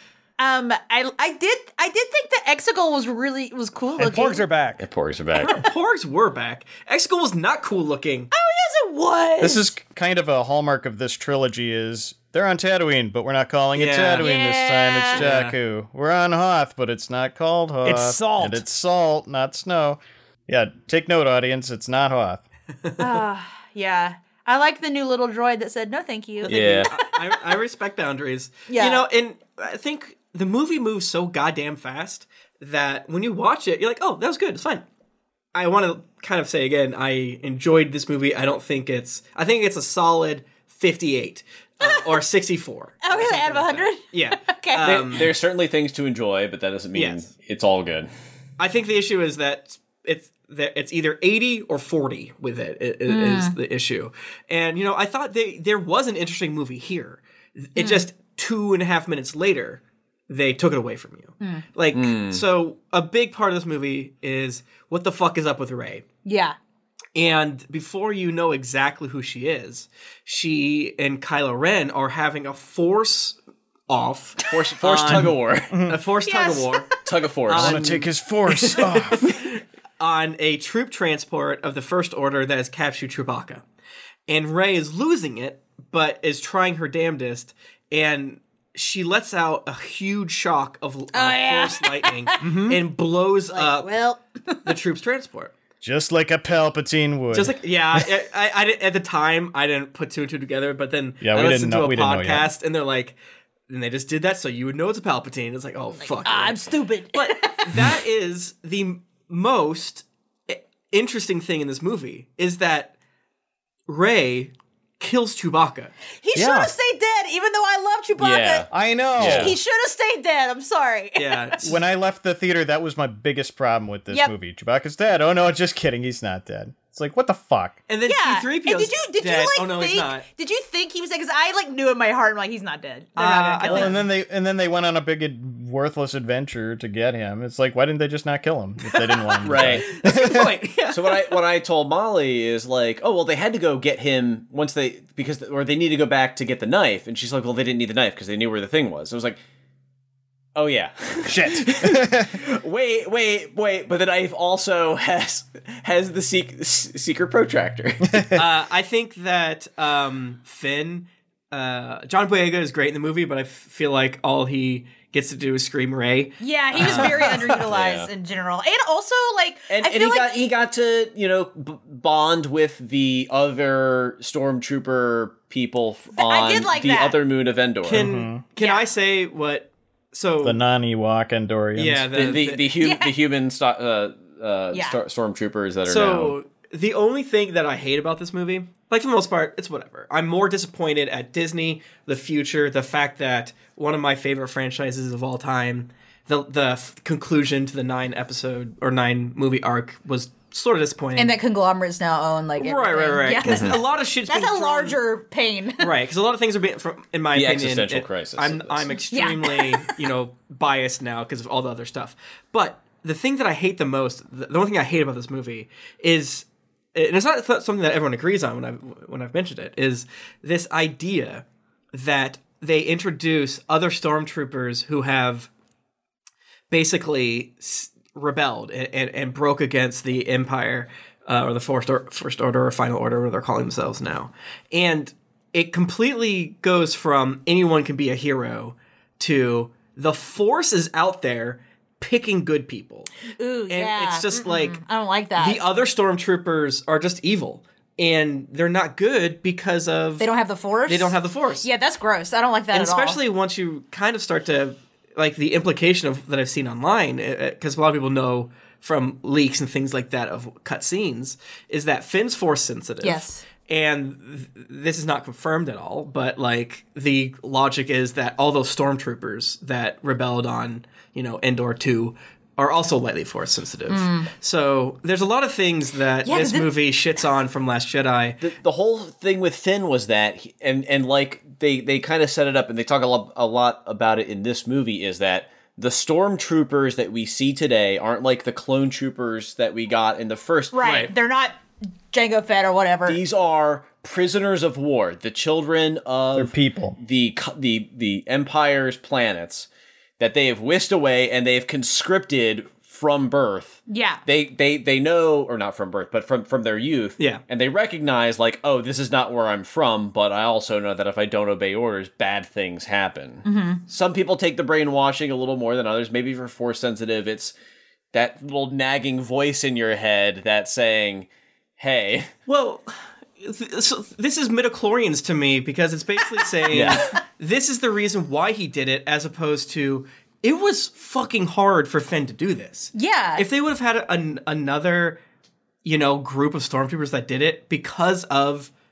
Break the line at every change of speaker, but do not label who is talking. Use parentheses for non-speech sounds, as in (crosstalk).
Um, I I did I did think the Exegol was really was cool
and
looking.
porgs are back.
Porgs are back.
Porgs were back. Exegol was not cool looking.
Yes, it was.
This is kind of a hallmark of this trilogy is they're on Tatooine, but we're not calling it
Yeah.
Tatooine this time. It's Jakku. We're on Hoth, but it's not called Hoth.
It's salt.
And it's salt, not snow. Yeah, take note, audience. It's not Hoth.
yeah. I like the new little droid that said no, thank you.
(laughs) yeah.
I, I respect boundaries.
Yeah.
You know, and I think the movie moves so goddamn fast that when you watch it, you're like, oh, that was good. It's fine. I want to kind of say again, I enjoyed this movie. I don't think it's. I think it's a solid 58 uh, or 64.
(laughs) Oh, really? Out of 100?
Yeah.
Okay.
There's certainly things to enjoy, but that doesn't mean
Yes.
it's all good.
I think the issue is that it's that it's either 80 or 40 with it i- i- is the issue. And you know, I thought they there was an interesting movie here. It just two and a half minutes later, they took it away from you. Like so a big part of this movie is what the fuck is up with Ray?
yeah.
And before you know exactly who she is, she and Kylo Ren are having a force off,
Force, force tug of war,
a force tug of war
(laughs) tug of force.
I'm gonna take his force off.
on a troop transport of the First Order that has captured Chewbacca. And Rey is losing it, but is trying her damnedest, and she lets out a huge shock of uh,
yeah.
force lightning Mm-hmm. and blows up
Well,
the troop's transport.
Just like a Palpatine would.
Just like yeah, I, I, I didn't- at the time I didn't put two and two together, but then
Yeah,
I
we didn't
listened
know-
to a
we didn't know yet.
podcast and they're like, and they just did that so you would know it's a Palpatine. It's like oh fuck,
I'm stupid.
but that is the m- most i- interesting thing in this movie is that Ray kills Chewbacca.
(laughs) He should have stayed dead, even though I love Chewbacca.
Yeah.
I know.
Yeah.
He should have stayed dead. I'm sorry.
(laughs) Yeah.
When I left the theater, that was my biggest problem with this
Yep.
movie. Chewbacca's dead. Oh no, just kidding. He's not dead. It's like, what the fuck?
and
(laughs)
then
Yeah.
C3PO's
And did you did
dead.
you like
oh no,
think
he's not.
did you think he was dead? Because I like knew in my heart, I'm like he's not dead. They're
Uh,
not
I
gonna kill
think-
him.
And then they and then they went on a big ad- worthless adventure to get him. It's like, why didn't they just not kill him if they didn't want him?
(laughs)
to
Right.
die?
(laughs)
Good point. (laughs) Yeah.
so what I what I told Molly is like, oh well, they had to go get him once they because or they need to go back to get the knife, and she's like, well, they didn't need the knife because they knew where the thing was. I was like, oh yeah,
Shit.
(laughs) wait, wait, wait, but the knife also has has the seek, secret protractor.
uh, I think that um, Finn, uh, John Boyega is great in the movie, but I f- feel like all he gets to do is scream Ray.
yeah, he was
(laughs)
very underutilized in general, and also like
and,
I
and
feel
he
like
got he got to you know b- bond with the other stormtrooper people f- on
I did like
the
that.
other moon of Endor.
Can can
Yeah.
I say what? So
Mm-hmm. the non Ewok Andorians.
yeah, the,
the the, the, hu-
Yeah.
the human sto- uh, uh,
Yeah.
star- stormtroopers that are now.
so the only thing that I hate about this movie, like for the most part, it's whatever. I'm more disappointed at Disney, the future, the fact that one of my favorite franchises of all time, the the f- conclusion to the nine episode or nine movie arc was sort of disappointing.
and that conglomerates now own like
right, right,
everything.
right.
Yeah.
'Cause a lot of shit's
(laughs) That's
been
a
thrown-
larger pain.
right because a lot of things are being from in my
The
opinion
existential crisis of
i'm
this.
i'm extremely you know biased now because of all the other stuff but the thing that i hate the most the, the one thing i hate about this movie is and it's not it's not something that everyone agrees on when i've when i've mentioned it is this idea that they introduce other stormtroopers who have basically s- rebelled and, and, and broke against the empire uh, or the first, or, first order or final order whatever they're calling themselves now and it completely goes from anyone can be a hero to the force is out there picking good people
Ooh,
and
yeah.
it's just
Mm-mm.
like
I don't like that.
the other stormtroopers are just evil and they're not good because of
they don't have the force.
they don't have the force
Yeah, that's gross. I don't like that
and
at all.
especially once you kind of start to like the implication of that I've seen online, because a lot of people know from leaks and things like that of cut scenes, is that Finn's force sensitive.
Yes.
And th- this is not confirmed at all, but like the logic is that all those stormtroopers that rebelled on, you know, Endor 2 are also lightly force sensitive. So there's a lot of things that
Mm. Yeah, 'cause
this
it-
movie shits on from Last Jedi.
the, the whole thing with Finn was that, he, and and like they they kind of set it up, and they talk a lot a lot about it in this movie is that the stormtroopers that we see today aren't like the clone troopers that we got in the first.
right. They're not Django Fett or whatever.
These are prisoners of war, the children of
They're people.
the co- the the empire's planets that they have whisked away and they've conscripted from birth.
yeah.
They they they know or not from birth, but from from their youth.
Yeah.
And they recognize like, oh, this is not where I'm from, but I also know that if I don't obey orders, bad things happen.
Mm-hmm.
Some people take the brainwashing a little more than others. Maybe if you're force sensitive, it's that little nagging voice in your head that's saying,
(laughs)
"Hey,
Well, th- so this is midichlorians to me because it's basically
(laughs)
saying this is the reason why he did it as opposed to it was fucking hard for Finn to do this.
yeah.
If they would have had an, another, you know, group of stormtroopers that did it because of